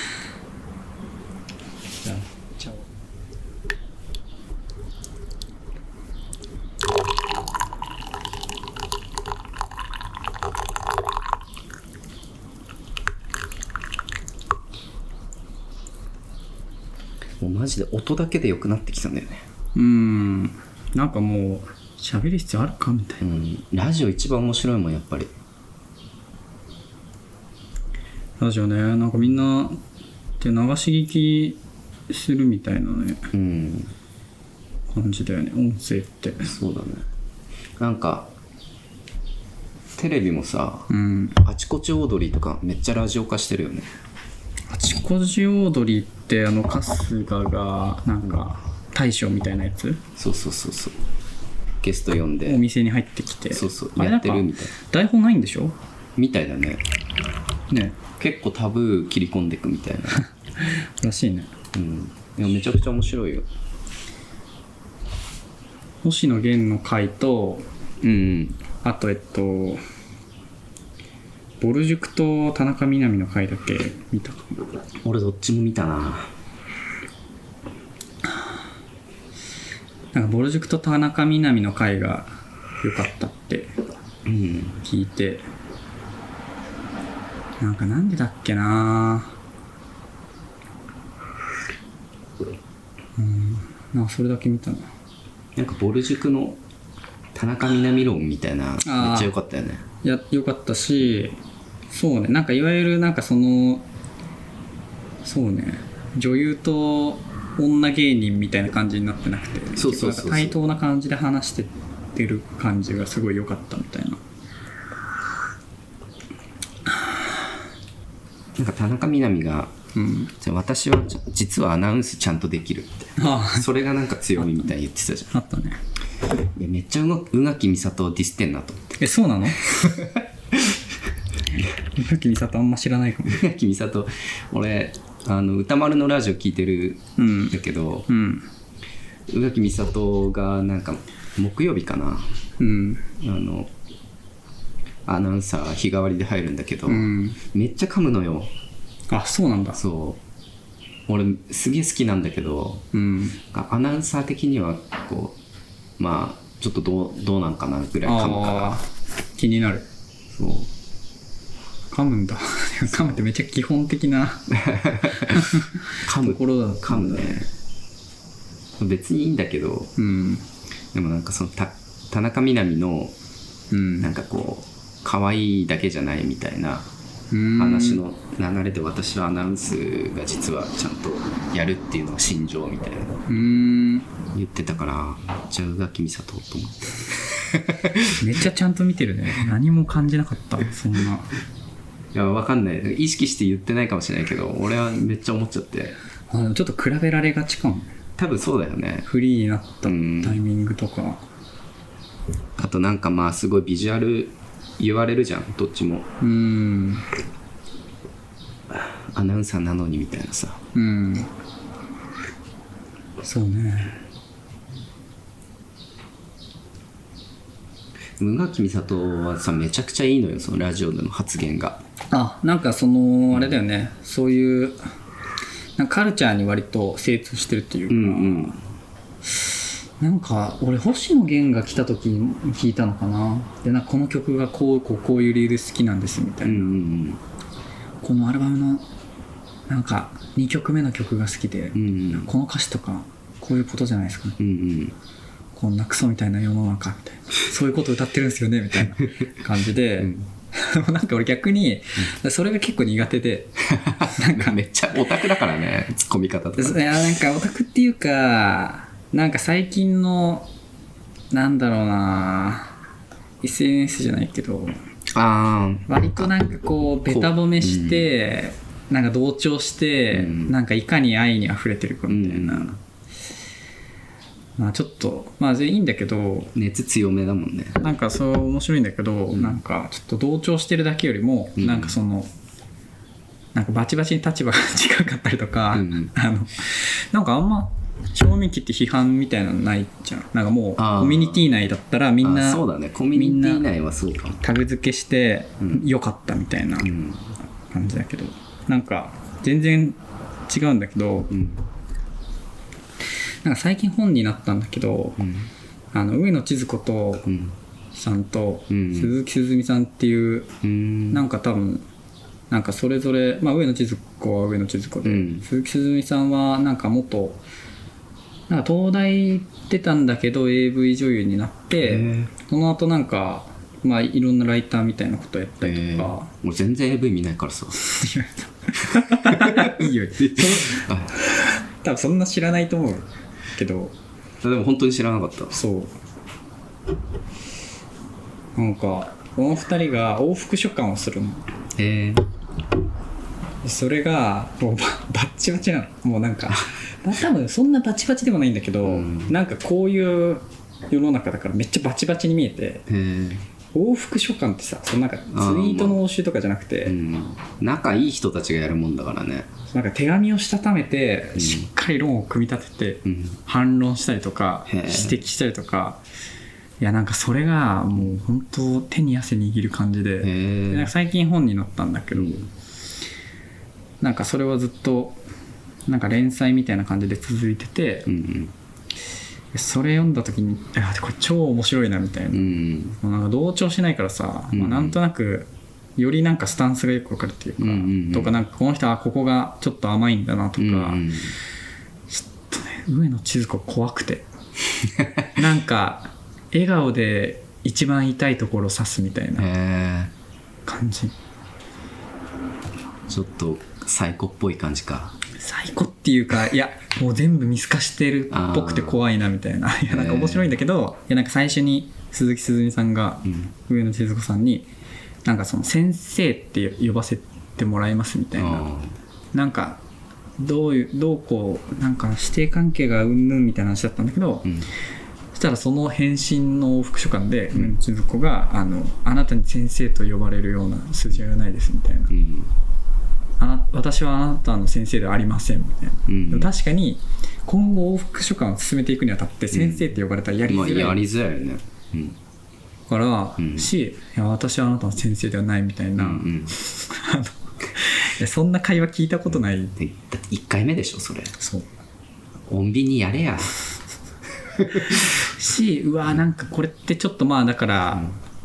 じゃあじゃあもうマジで音だけで良くなってきたんだよね、、うーんなんかもう喋る必要あるかみたいうなんラジオ一番面白いもんやっぱりラジオねなんかみんなで流し聞きするみたいなねうん感じだよね音声ってそうだねなんかテレビもさうんあちこちオードリーとかめっちゃラジオ化してるよねあちこちオードリーってあの春日がなんか大将みたいなやつそうそうそうそうゲスト呼んおで店に入ってきてそうそうあれやってるなんみかたい台本ないんでしょみたいだねね結構タブー切り込んでくみたいならしいねうんでもめちゃくちゃ面白いよ星野源の回とうんあとえっとボル塾と田中みな実の回だけ見たかも俺どっちも見たななんかボル塾と田中みな実の回が良かったってうん聞いてなんかなんでだっけなうんなんかそれだけ見たななんかボル塾の田中みな実論みたいなめっちーゃ良かったよねいや良かったしそうねなんかいわゆるなんかそのそうね女優と女芸人みたいな感じになってなくてそうそうそうそう結構なんか対等な感じで話してってる感じがすごい良かったみたいななんか田中みな実がうん「私はちゃ実はアナウンスちゃんとできる」って あそれがなんか強みみたいに言ってたじゃんああったねいやめっちゃうが宇垣美里をディスってんなと 思ってえそうなの さっき美里あんま知らないかも宇垣美里俺あの歌丸のラジオ聞いてるうんんだけどうん宇垣美里がなんか木曜日かなうんあのアナウンサー日替わりで入るんだけど、うんめっちゃ噛むのよあそうなんだそう俺すげえ好きなんだけどうんアナウンサー的にはこうまあちょっとどうどうなんかなぐらい噛むからあー気になるそう噛むんだ噛むってめっちゃ基本的な噛むところだ噛むね別にいいんだけどうんでもなんかそのた田中みな実のうんなんかこう可愛いだけじゃないみたいなうん話の流れで私はアナウンスが実はちゃんとやるっていうのが心情みたいなうん言ってたからめっちゃ宇垣美里と思ってめっちゃちゃんと見てるね何も感じなかったそんないやわかんない意識して言ってないかもしれないけど俺はめっちゃ思っちゃってあでもちょっと比べられがちかも多分そうだよねフリーになったタイミングとかあとなんかまあすごいビジュアル言われるじゃんどっちもうんアナウンサーなのにみたいなさうんそうね宇垣美里はさめちゃくちゃいいのよそのラジオでの発言があなんかそのあれだよね、そういうなんかカルチャーに割と精通してるっていううか、んうんなんか俺星野源が来た時に聞いたのかなでなんかこの曲がこうこうこういう理由で好きなんですみたういんうな、んこのアルバムのなんか2曲目の曲が好きで、うんうんこの歌詞とかこういうことじゃないですか、うんうん こんなクソみたいな世の中みたいなそういうこと歌ってるんですよねみたいな感じで、うんでも なんか俺逆に、それが結構苦 手で、なんかめっちゃオタクだからね、ツッコミ方とか。いやなんかオタクっていうかなんか最近のなんだろうな SNS じゃないけどあ割となんかこうベタ褒めして、なんか同調して、うんなんかいかに愛に溢れてるかみたいな、うんまあちょっとまあ全員いいんだけどー、熱強めだもんね。なんかそう面白いんだけど、んなんかちょっと同調してるだけよりも、うんなんかそのなんかバチバチに立場が 近かったりとか、うんあのなんかあんま正面切って批判みたいなのないじゃんなんかもうあーコミュニティ内だったらみんあなそうだね、コミュニティ内はそうかも。タグ付けしてうん良かったみたいなうん。感じだけど、なんか全然違うんだけどうん。なんか最近本になったんだけど、うん。あの上野千鶴子とうん。さんとうん鈴木鈴美さんっていううん。なんか多分なんかそれぞれ、まあ、上野千鶴子は上野千鶴子で、うん鈴木鈴美さんはなんか元なんか東大行ってたんだけど AV 女優になってえその後なんか、まあ、いろんなライターみたいなことやったりえとーか、、もう全然 AV 見ないからさ。 いいよ そのあ多分そんな知らないと思うけどでも本当に知らなかった。そうなんかこの二人が往復書簡をするのえー、それがもうババッチバチなのもうなんかまあ多分そんなバチバチでもないんだけど、うんなんかこういう世の中だからめっちゃバチバチに見えてえー、往復書簡ってさそのなんかツイートの応酬とかじゃなくて、うん。仲いい人たちがやるもんだからね。なんか手紙をしたためて、うんしっかり論を組み立てて、うん。反論したりとかへえ指摘したりとかいやなんかそれがもう本当手に汗握る感じで、えでなんーか、最近本に載ったんだけど、うんなんかそれはずっとなんか連載みたいな感じで続いてて、うん。それ読んだ時に「いやこれ超面白いな」みたいな,、うもん。うなんか同調しないからさ、うんまあ、なんとなくよりなんかスタンスがよくわかるっていうか、うんうんうんとかなんかこの人はここがちょっと甘いんだなとうか、んうん。上野千鶴子怖 くてなんか笑顔で一番痛いところを刺すみたいなえ感じー、ちょっとサイコっぽい感じか。最高っていうかいやもう全部見透かしてるっぽくて怖いなみたいないやなんか面白いんだけど、いやなんか最初に鈴木鈴美さんがうん。上野千鶴子さんになんかその先生って呼ばせてもらいますみたいなあなんかどういうどうこうなんか師弟関係がうんぬんみたいな話だったんだけど、ーうん。そしたらその返信の副書館で上野千鶴子があの「あなたに先生と呼ばれるような筋合いはないです」みたいなうん。あな「私はあなたの先生ではありません」みたいな、うんでも確かに今後往復書館を進めていくにあたって先生って呼ばれたらやりまあ、づやらいりづらいよね。うん。から、うんしいや私はあなたの先生ではないみたいな、うんうん。あの いやそんな会話聞いたことない、でだって1回目でしょ、それ。そう穏便にやれや。しうわなんかこれってちょっとまあだから、ん